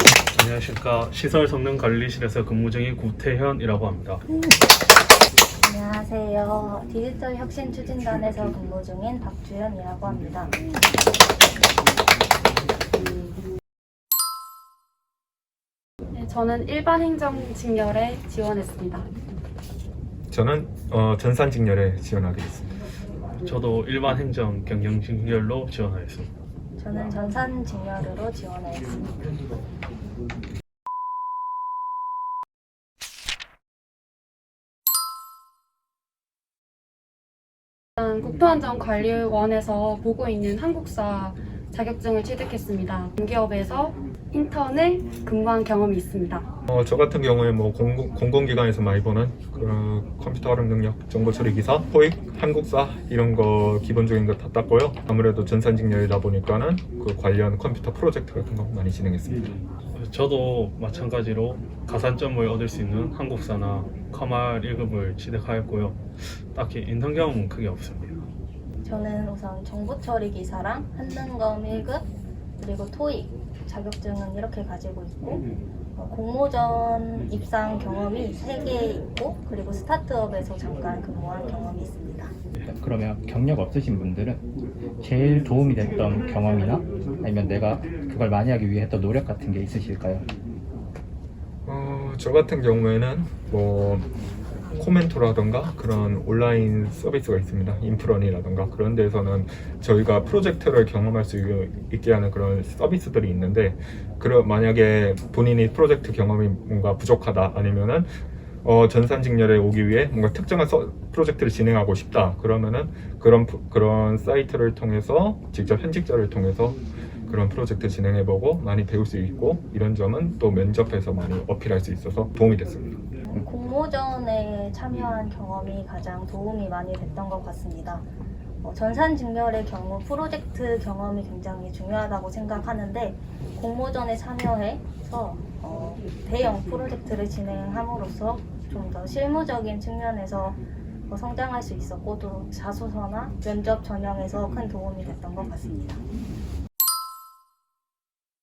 안녕하십니까 시설 성능 관리실에서 근무 중인 구태현이라고 합니다. 안녕하세요. 디지털 혁신 추진단에서 근무 중인 박주현이라고 합니다. 네, 저는 일반 행정 직렬에 지원했습니다. 저는 어, 전산직렬에 지원하게 됐습니다. 저도 일반 행정 경영 직렬로 지원하였습니다. 저는 전산 직렬으로 지원하였습니다. 저는 국토안전관리원에서 보고 있는 한국사 자격증을 취득했습니다. 공기업에서 인턴을 근무한 경험이 있습니다. 어, 저 같은 경우에 뭐 공공, 공공 기관에서 많이 보는 그런 컴퓨터 활용 능력, 정보 처리 기사, 토익, 한국사 이런 거 기본적인 거 다 땄고요. 아무래도 전산직렬이다 보니까는 그 관련 컴퓨터 프로젝트 같은 거 많이 진행했습니다. 저도 마찬가지로 가산점을 얻을 수 있는 한국사나 커말 1급을 취득하였고요. 딱히 인턴 경험은 크게 없습니다. 저는 우선 정보 처리 기사랑 한능검 1급 그리고 토익 자격증은 이렇게 가지고 있고 어, 공모전 입상 경험이 3개 있고 그리고 스타트업에서 잠깐 근무한 경험이 있습니다. 그러면 경력 없으신 분들은 제일 도움이 됐던 경험이나 아니면 내가 그걸 많이 하기 위해 했던 노력 같은 게 있으실까요? 어, 저 같은 경우에는 뭐 코멘토라던가 그런 온라인 서비스가 있습니다. 인프런이라던가 그런 데서는 저희가 프로젝트를 경험할 수 있게 하는 그런 서비스들이 있는데 그러 만약에 본인이 프로젝트 경험이 뭔가 부족하다 아니면은 어, 전산직렬에 오기 위해 뭔가 특정한 서- 프로젝트를 진행하고 싶다 그러면은 그런 프- 그런 사이트를 통해서 직접 현직자를 통해서 그런 프로젝트 진행해보고 많이 배울 수 있고 이런 점은 또 면접에서 많이 어필할 수 있어서 도움이 됐습니다. 공모전에 참여한 경험이 가장 도움이 많이 됐던 것 같습니다. 어, 전산 직렬의 경우 프로젝트 경험이 굉장히 중요하다고 생각하는데 공모전에 참여해서 어, 대형 프로젝트를 진행함으로써 좀 더 실무적인 측면에서 어, 성장할 수 있었고 또 자소서나 면접 전형에서 큰 도움이 됐던 것 같습니다.